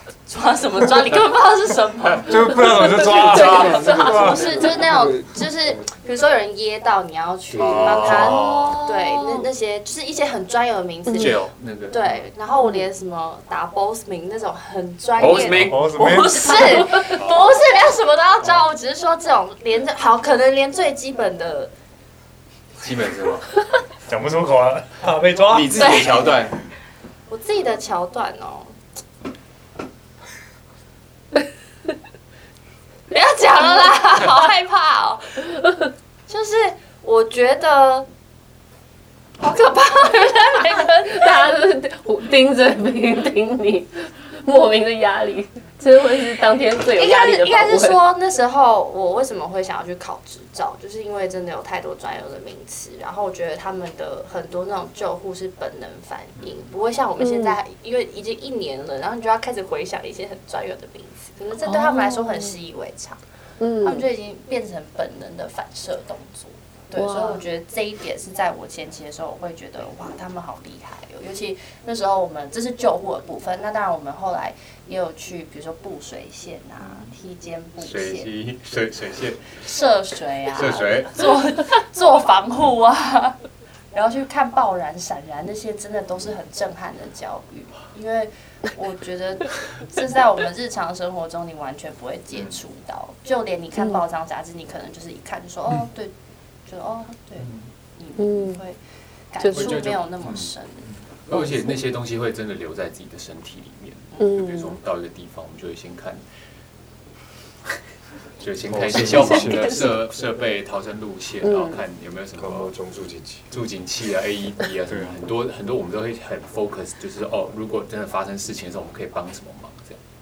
抓什么抓，你根本不知道是什么。 就不知道怎么抓啊，不是，就是那种，就是比如说有人噎到，你要去帮他，哦，对，那那些就是一些很专有的名词。酒那个嗯对，然后我连什么打 Bossman 那种很专业的 Bossman 哦，什不是，不是，没有什么都要教，我只是说这种连着好，可能连最基本的，基本是吧？讲不出口啊，怕被抓。你自己的桥段，我自己的桥段哦。 不要讲了啦，好害怕哦。就是我觉得好可怕，每个大家都是盯着盯盯你，莫名的压 力，这会是当天最有应压该力是的应该是访问，说那时候我为什么会想要去考执照，就是因为真的有太多专有的名词，然后我觉得他们的很多那种救护是本能反应，不会像我们现嗯在，因为已经一年了，然后你就要开始回想一些很专有的名词，可是这对他们来哦说很习以为常，他们嗯，就已经变成本能的反射动作。对，哇所以我觉得这一点是在我前期的时候，我会觉得哇，他们好厉害哦！尤其那时候我们这是救护的部分，那当然我们后来也有去，比如说布水线啊、踢毽布水线、机水水线涉水啊、涉水，做做防护啊，然后去看爆燃、闪燃那些，真的都是很震撼的教育，因为我觉得这在我们日常生活中你完全不会接触到，就连你看报章杂志，你可能就是一看就说嗯哦对，就哦对，你嗯你会感就触是没有那么深，嗯而且那些东西会真的留在自己的身体里面。嗯嗯，比如说我们到一个地方，我们就会先看，就先看一些消防哦的嗯设设备、逃生路线，然后看有没有什然后么中柱几级，助警器啊、AED 啊什么，很多很多我们都会很 focus，就是哦，如果真的发生事情的时候，我们可以帮什么忙这样。